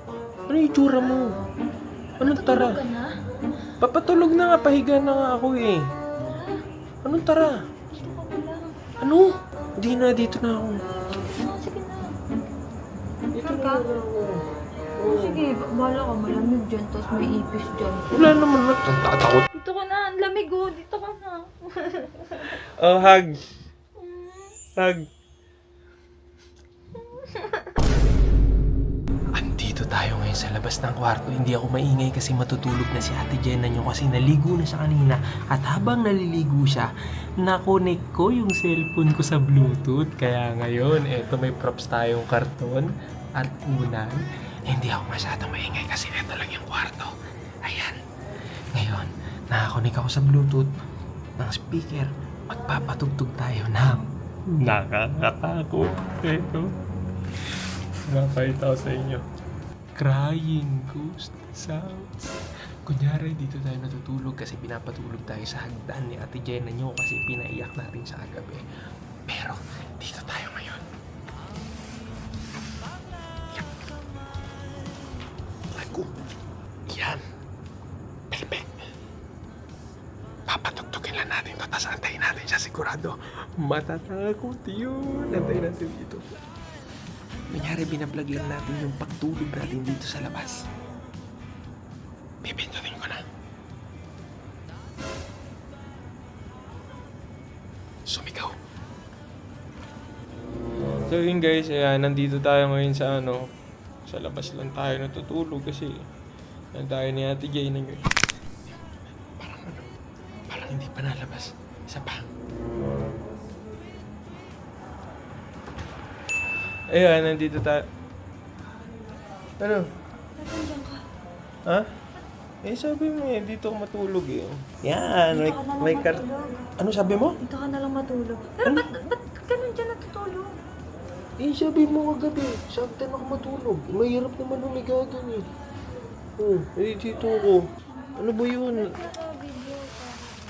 Ano yung itsura mo? Anong tara? Ka na? Papatulog na nga, pahiga na nga ako eh. Anong tara? dito ka na lang. Ano? Hindi na, dito na ako. Ah, sige na. Dito Sure na ka? ako. Oh, sige, ba- bahala ka. Malamig dyan, tapos may ipis dyan. Wala naman na. Tatakot. Dito ka na, ang lamig oh. Dito ka na. Oh, hug. Hug. Tayo sa labas ng kwarto. Hindi ako maingay kasi matutulog na si Ate Jenna nyo kasi naligo na siya kanina. At habang naliligo siya, nakonek ko yung cellphone ko sa Bluetooth. Kaya ngayon, eto may props tayong karton at unan. Hindi ako masyadong maingay kasi eto lang yung kwarto. Ayan. Ngayon, nakakonek ako sa Bluetooth ng speaker. Magpapatugtog tayo ng nakakatakot. Ito. Mapakita ko sa inyo. Crying ghost sounds. Kunyari, dito tayo natutulog kasi pinapatulog tayo sa hagdan ni Ate Jenna nyo kasi pinaiyak natin sa kagabi. Pero, dito tayo ngayon. Yan. Lago. Yan. Pepe. Papatugtugin lang natin to, tapos antayin natin siya sigurado. Matatakot yun. Antayin natin dito. Kunyari, binablog lang natin yung pagtulog natin dito sa labas. Pipindutin ko na. Sumigaw. So yun guys, ayan, nandito tayo ngayon sa ano, sa labas lang tayo natutulog kasi yan tayo ni Ate Jay na ngayon. Parang ano, parang hindi pa nalabas. Isa pa. Ayan, nandito tayo. Ano? Ka? Ha? Eh, sabi mo eh, dito ako matulog eh. Yan, may, Dito ka na lang may kar... matulog. Ano sabi mo? Dito ka na lang matulog. Pero ba't, ba't ka nandyan natutulog? Eh, sabi mo kagabi, saktan ako matulog. Mahirap naman humiga dun eh. Oh, eh, dito ako. Ano ba yun?